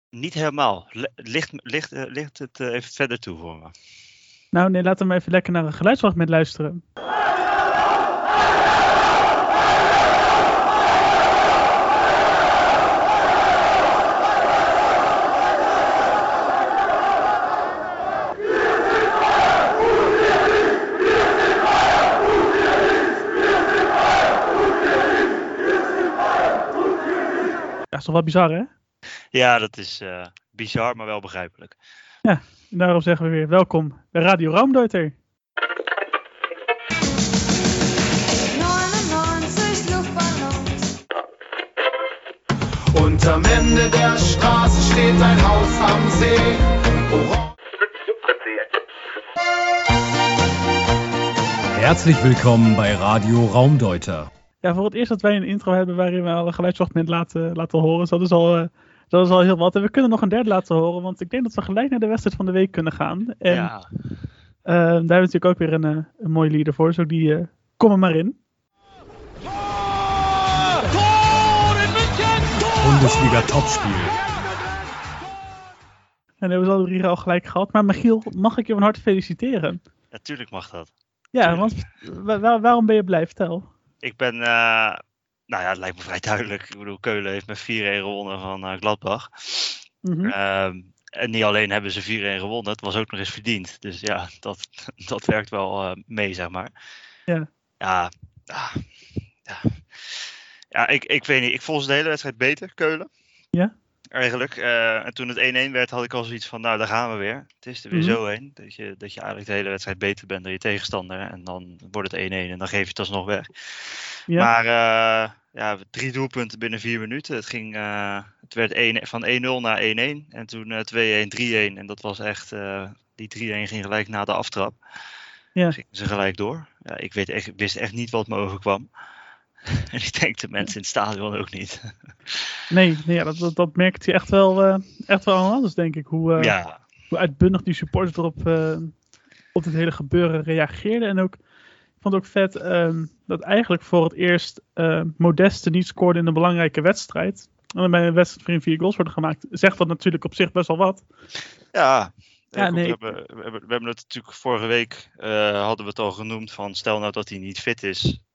Niet helemaal. Li- Ligt, ligt, eh, ligt het eh, even verder toe voor me. Nou nee, laten we maar even lekker naar een geluidsfragment luisteren. Ja, is toch wel bizar hè? Ja, dat is eh, bizar, maar wel begrijpelijk. En daarom zeggen we weer welkom bij Radio Raumdeuter. 99 Luftballons. Und am Ende der Straße steht ein Haus am See. Orange Herzlich willkommen bei Radio Raumdeuter. Ja, voor het eerst dat wij een intro hebben waarin we al een geluidsfragment laten, laten horen. Dus dat is, al, eh, dat is al heel wat. En we kunnen nog een derde laten horen, want ik denk dat we gelijk naar de wedstrijd van de week kunnen gaan. En ja. eh, daar hebben we natuurlijk ook weer een, eh, een mooie lieder voor. Ook die, eh kom er maar in. Bundesliga Topspiel. En hebben we alle drie al gelijk gehad. Maar Michiel, mag ik je van harte feliciteren? Natuurlijk mag dat. Ja, want wa- wa- waarom ben je blij? Vertel. Ik ben, eh, nou ja, het lijkt me vrij duidelijk. Ik bedoel, Keulen heeft met 4-1 gewonnen van eh, Gladbach. Mhm. Ehm, en niet alleen hebben ze 4-1 gewonnen, het was ook nog eens verdiend. Dus ja, dat, dat werkt wel eh, mee, zeg maar. Ja. Ja, ja. ja ik, ik weet niet. Ik ze de hele wedstrijd beter, Keulen. Ja? Eigenlijk. eh, en toen het 1-1 werd, had ik al zoiets van, nou, daar gaan we weer. Het is er weer Mhm. zo heen. Dat je, dat je eigenlijk de hele wedstrijd beter bent dan je tegenstander. En dan wordt het 1-1 en dan geef je het alsnog weg. Ja. Maar eh, ja, drie doelpunten binnen vier minuten. Het, ging, eh, het werd 1, van 1-0 naar 1-1. En toen eh 2-1, 3-1. En dat was echt, die 3-1 ging gelijk na de aftrap. Ja. Gingen ze gelijk door. Ja, ik weet echt, ik wist echt niet wat me overkwam. En ik denk de mensen in het stadion ook niet. Nee, nee ja, dat, dat, dat merkt je echt wel, eh, echt wel aan alles, denk ik. Hoe, eh, ja, hoe uitbundig die supporters erop eh, op dit hele gebeuren reageerden. En ook, ik vond het ook vet ehm, dat eigenlijk voor het eerst eh, Modeste niet scoorde in een belangrijke wedstrijd. En dan bij een wedstrijd waarin vier goals worden gemaakt, zegt dat natuurlijk op zich best wel wat. ja. Ja, nee, we, hebben, we, hebben, we hebben het natuurlijk vorige week eh, hadden we het al genoemd van stel nou dat hij niet fit is,